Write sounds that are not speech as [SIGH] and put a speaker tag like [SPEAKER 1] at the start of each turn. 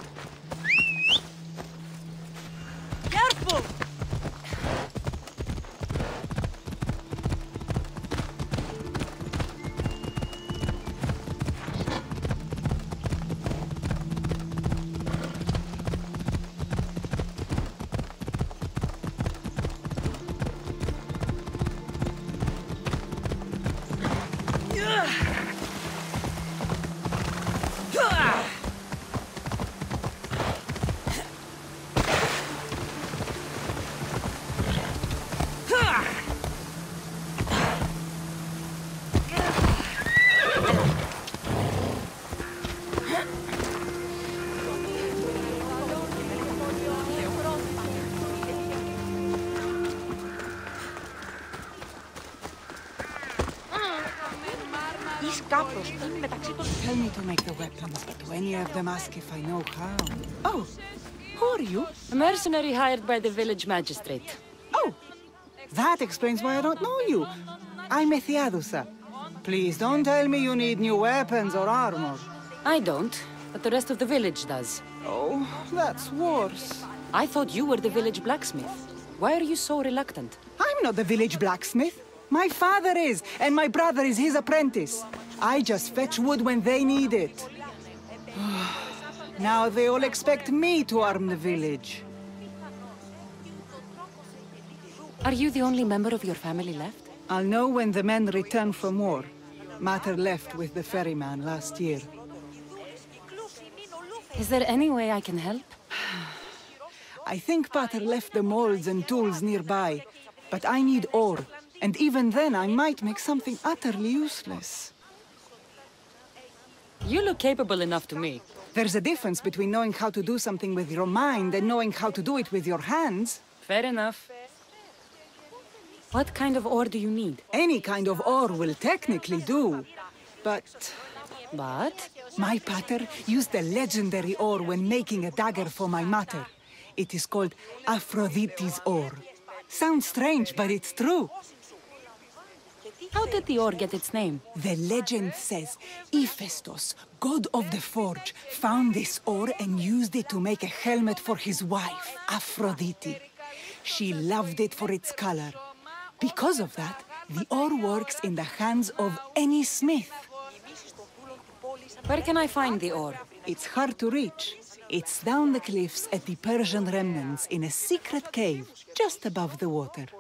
[SPEAKER 1] κάπως μεταξύ των...
[SPEAKER 2] Tell me to make the weapons, but when you have them ask if I know how. Oh, who are you?
[SPEAKER 3] A mercenary hired by the village magistrate.
[SPEAKER 2] Oh, that explains why I don't know you. I'm Ethiadusa. Please don't tell me you need new weapons or armor.
[SPEAKER 3] I don't, but the rest of the village does.
[SPEAKER 2] Oh, that's worse.
[SPEAKER 3] I thought you were the village blacksmith. Why are you so reluctant?
[SPEAKER 2] I'm not the village blacksmith. My father is, and my brother is his apprentice. I just fetch wood when they need it. [SIGHS] now they all expect me to arm the village.
[SPEAKER 3] Are you the only member of your family left?
[SPEAKER 2] I'll know when the men return from war. Mater left with the ferryman last year.
[SPEAKER 3] Is there any way I can help? [SIGHS]
[SPEAKER 2] I think Pater left the molds and tools nearby, but I need ore, and even then I might make something utterly useless.
[SPEAKER 3] You look capable enough to me.
[SPEAKER 2] There's a difference between knowing how to do something with your mind and knowing how to do it with your hands.
[SPEAKER 3] Fair enough. What kind of ore do you need?
[SPEAKER 2] Any kind of ore will technically do, but
[SPEAKER 3] But?
[SPEAKER 2] my pater used a legendary ore when making a dagger for my mater. It is called Aphrodite's ore. Sounds strange, but it's true.
[SPEAKER 3] How did the ore get its name?
[SPEAKER 2] The legend says Hephaestus, god of the forge, found this ore and used it to make a helmet for his wife, Aphrodite. She loved it for its color. Because of that, the ore works in the hands of any smith.
[SPEAKER 3] Where can I find the ore?
[SPEAKER 2] It's hard to reach. It's down the cliffs at the Persian remnants in a secret cave just above the water.